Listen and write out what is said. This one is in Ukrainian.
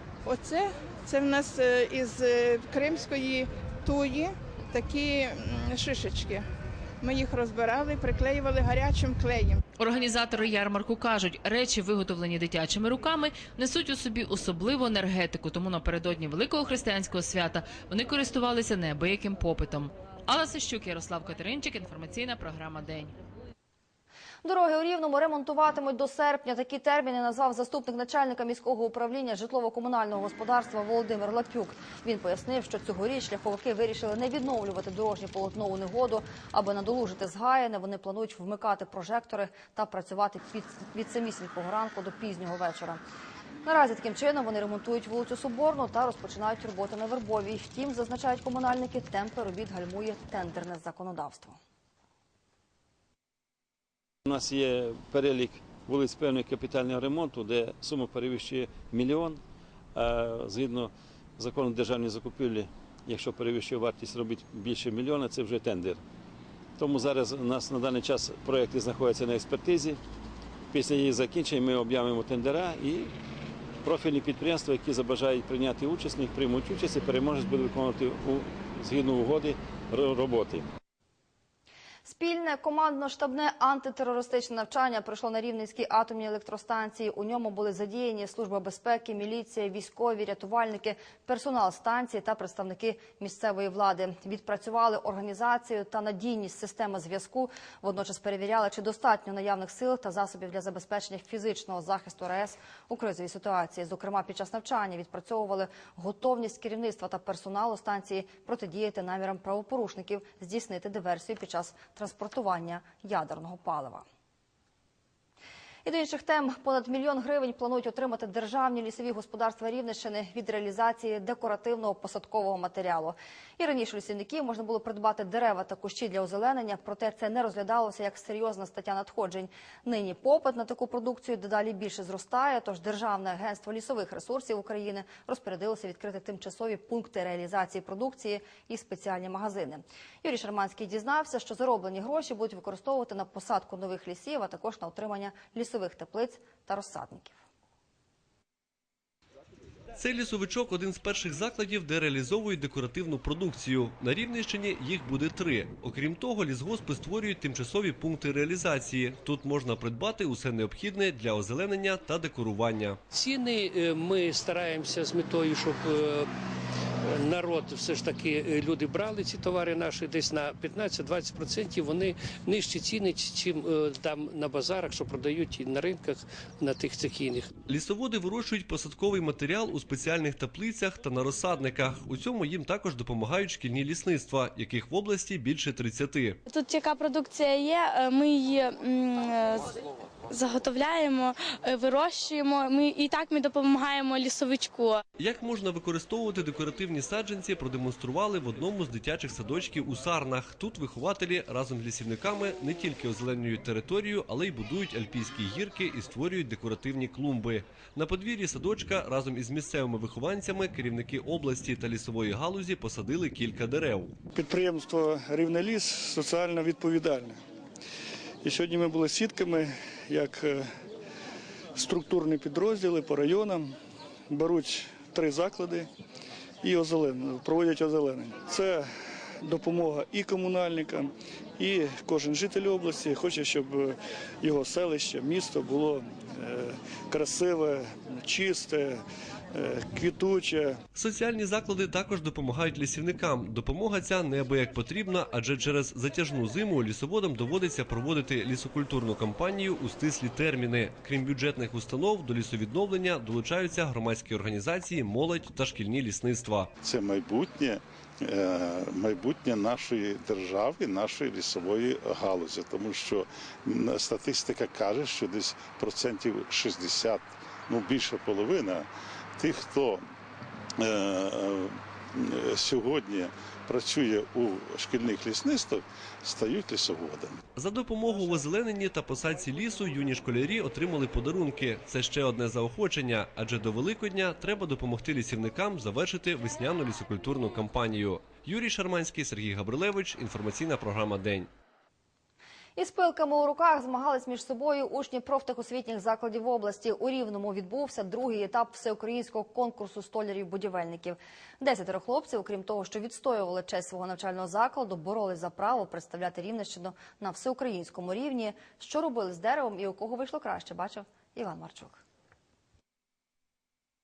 оце. Це в нас е, із е, кримської туї такі шишечки. Ми їх розбирали, приклеювали гарячим клеєм. Організатори ярмарку кажуть, речі, виготовлені дитячими руками, несуть у собі особливу енергетику. Тому напередодні великого християнського свята вони користувалися неабияким попитом. Алла Сищук, Ярослав Катеринчик, інформаційна програма День. Дороги у Рівному ремонтуватимуть до серпня. Такі терміни назвав заступник начальника міського управління житлово-комунального господарства Володимир Лапюк. Він пояснив, що цьогоріч шляховики вирішили не відновлювати дорожнє полотно у негоду, аби надолужити згаяне. Вони планують вмикати прожектори та працювати від, від самісінького ранку до пізнього вечора. Наразі таким чином вони ремонтують вулицю Соборну та розпочинають роботи на Вербовій. Втім, зазначають комунальники, темпи робіт гальмує тендерне законодавство. У нас є перелік вулиць певного капітального ремонту, де сума перевищує мільйон. Згідно закону державної закупівлі, якщо перевищує вартість робіт більше мільйона, це вже тендер. Тому зараз у нас на даний час проєкти знаходяться на експертизі. Після її закінчення ми об'явимо тендера і профільні підприємства, які забажають прийняти участь, в приймуть участь і переможець буде виконувати у, згідно угоди роботи. Спільне командно-штабне антитерористичне навчання пройшло на Рівненській атомній електростанції. У ньому були задіяні служба безпеки, міліція, військові, рятувальники, персонал станції та представники місцевої влади. Відпрацювали організацію та надійність системи зв'язку. Водночас перевіряли, чи достатньо наявних сил та засобів для забезпечення фізичного захисту РАЕС у кризовій ситуації. Зокрема, під час навчання відпрацьовували готовність керівництва та персоналу станції протидіяти намірам правопорушників здійснити диверсію під час транспортування ядерного палива. І до інших тем понад мільйон гривень планують отримати державні лісові господарства Рівненщини від реалізації декоративного посадкового матеріалу. І раніше лісівників можна було придбати дерева та кущі для озеленення, проте це не розглядалося як серйозна стаття надходжень. Нині попит на таку продукцію дедалі більше зростає. Тож Державне агентство лісових ресурсів України розпорядилося відкрити тимчасові пункти реалізації продукції і спеціальні магазини. Юрій Шарманський дізнався, що зароблені гроші будуть використовувати на посадку нових лісів, а також на утримання лісових теплиць та розсадників. Цей лісовичок один з перших закладів, де реалізовують декоративну продукцію. На Рівненщині їх буде три. Окрім того, лісгоспи створюють тимчасові пункти реалізації. Тут можна придбати усе необхідне для озеленення та декорування. Ціни е, ми стараємося з метою, щоб е, народ все ж таки е, люди брали ці товари наші десь на 15-20% вони нижчі ціни, чим е, там на базарах, що продають і на ринках на тих цехійних. Лісоводи вирощують посадковий матеріал у спеціальних теплицях та на розсадниках. У цьому їм також допомагають шкільні лісництва, яких в області більше 30. Тут яка продукція є, е, ми її заготовляємо, е, вирощуємо. Ми і так ми допомагаємо лісовичку. Як можна використовувати декоративні саджанці, продемонстрували в одному з дитячих садочків у Сарнах. Тут вихователі разом з лісівниками не тільки озеленюють територію, але й будують альпійські гірки і створюють декоративні клумби. На подвір'ї садочка разом із місцевими вихованцями керівники області та лісової галузі посадили кілька дерев. Підприємство Рівне ліс соціально відповідальне. І сьогодні ми були свідками, як е, структурні підрозділи по районам беруть три заклади і озелен... проводять озеленення. Це допомога і комунальникам, і кожен житель області хоче, щоб е, його селище, місто було красиве, чисте, е, квітуче. Соціальні заклади також допомагають лісівникам. Допомога ця неабияк потрібна, адже через затяжну зиму лісоводам доводиться проводити лісокультурну кампанію у стислі терміни. Крім бюджетних установ, до лісовідновлення долучаються громадські організації, молодь та шкільні лісництва. Це майбутнє, е, майбутнє нашої держави, нашої лісової галузі, тому що статистика каже, що десь процентів 60, ну більше половина тих, хто е, е, сьогодні працює у шкільних лісництвах, стають лісоводами. За допомогою в та посадці лісу юні школярі отримали подарунки. Це ще одне заохочення, адже до Великодня треба допомогти лісівникам завершити весняну лісокультурну кампанію. Юрій Шарманський, Сергій Габрилевич. Інформаційна програма День. Із пилками у руках змагались між собою учні профтехосвітніх закладів області. У Рівному відбувся другий етап всеукраїнського конкурсу столярів-будівельників. Десятеро хлопців, окрім того, що відстоювали честь свого навчального закладу, боролись за право представляти Рівненщину на всеукраїнському рівні. Що робили з деревом і у кого вийшло краще, бачив Іван Марчук.